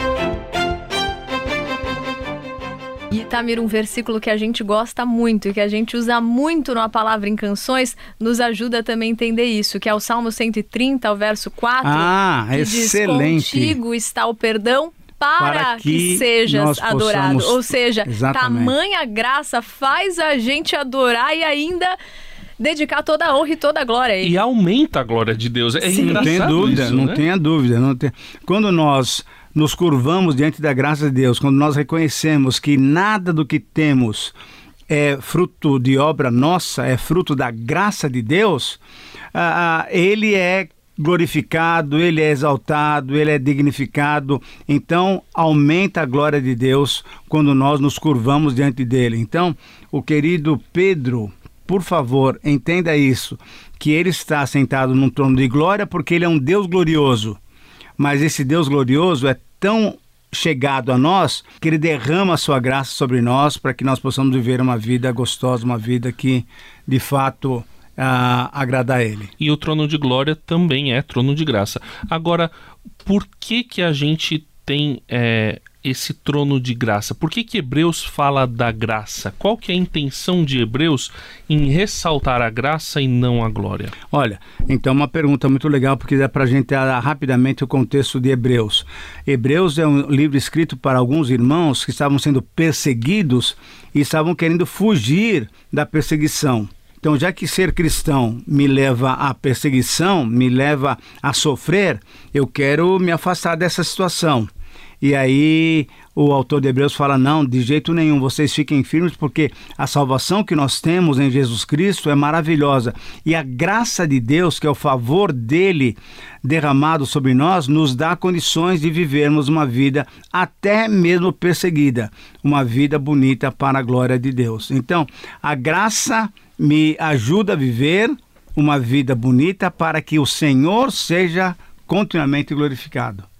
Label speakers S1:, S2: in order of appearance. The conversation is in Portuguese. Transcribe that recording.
S1: Tamir, um versículo que a gente gosta muito e que a gente usa muito na palavra em canções, nos ajuda também a entender isso, que é o Salmo 130, o verso 4,
S2: Ah,
S1: que diz,
S2: excelente.
S1: contigo está o perdão para,
S2: Para
S1: que,
S2: que
S1: sejas
S2: nós
S1: adorado.
S2: possamos-
S1: Ou seja,
S2: Exatamente.
S1: tamanha graça faz a gente adorar e ainda dedicar toda a honra e toda a glória a ele.
S3: E aumenta a glória de Deus. É
S1: Sim.
S2: Não tenha dúvida,
S3: isso,
S2: não
S3: né?
S2: tenha dúvida. Não tem... Quando nós nos curvamos diante da graça de Deus, quando nós reconhecemos que nada do que temos é fruto de obra nossa, é fruto da graça de Deus, ah, ah, ele é glorificado, ele é exaltado, ele é dignificado. Então, aumenta a glória de Deus quando nós nos curvamos diante dele. Então, o querido Pedro, por favor, entenda isso, que ele está sentado num trono de glória porque ele é um Deus glorioso. Mas esse Deus glorioso é tão chegado a nós que ele derrama a sua graça sobre nós para que nós possamos viver uma vida gostosa, uma vida que de fato ah, agrada a ele.
S3: E o trono de glória também é trono de graça. Agora, por que que a gente tem é, esse trono de graça? Por que que Hebreus fala da graça? Qual que é a intenção de Hebreus em ressaltar a graça e não a glória?
S2: Olha, então uma pergunta muito legal, porque dá para a gente dar rapidamente o contexto de Hebreus. Hebreus é um livro escrito para alguns irmãos que estavam sendo perseguidos e estavam querendo fugir da perseguição. Então, já que ser cristão me leva à perseguição, me leva a sofrer, eu quero me afastar dessa situação. E aí o autor de Hebreus fala: não, de jeito nenhum, vocês fiquem firmes, porque a salvação que nós temos em Jesus Cristo é maravilhosa. E a graça de Deus, que é o favor dele derramado sobre nós, nos dá condições de vivermos uma vida até mesmo perseguida, uma vida bonita para a glória de Deus. Então, a graça me ajuda a viver uma vida bonita para que o Senhor seja continuamente glorificado.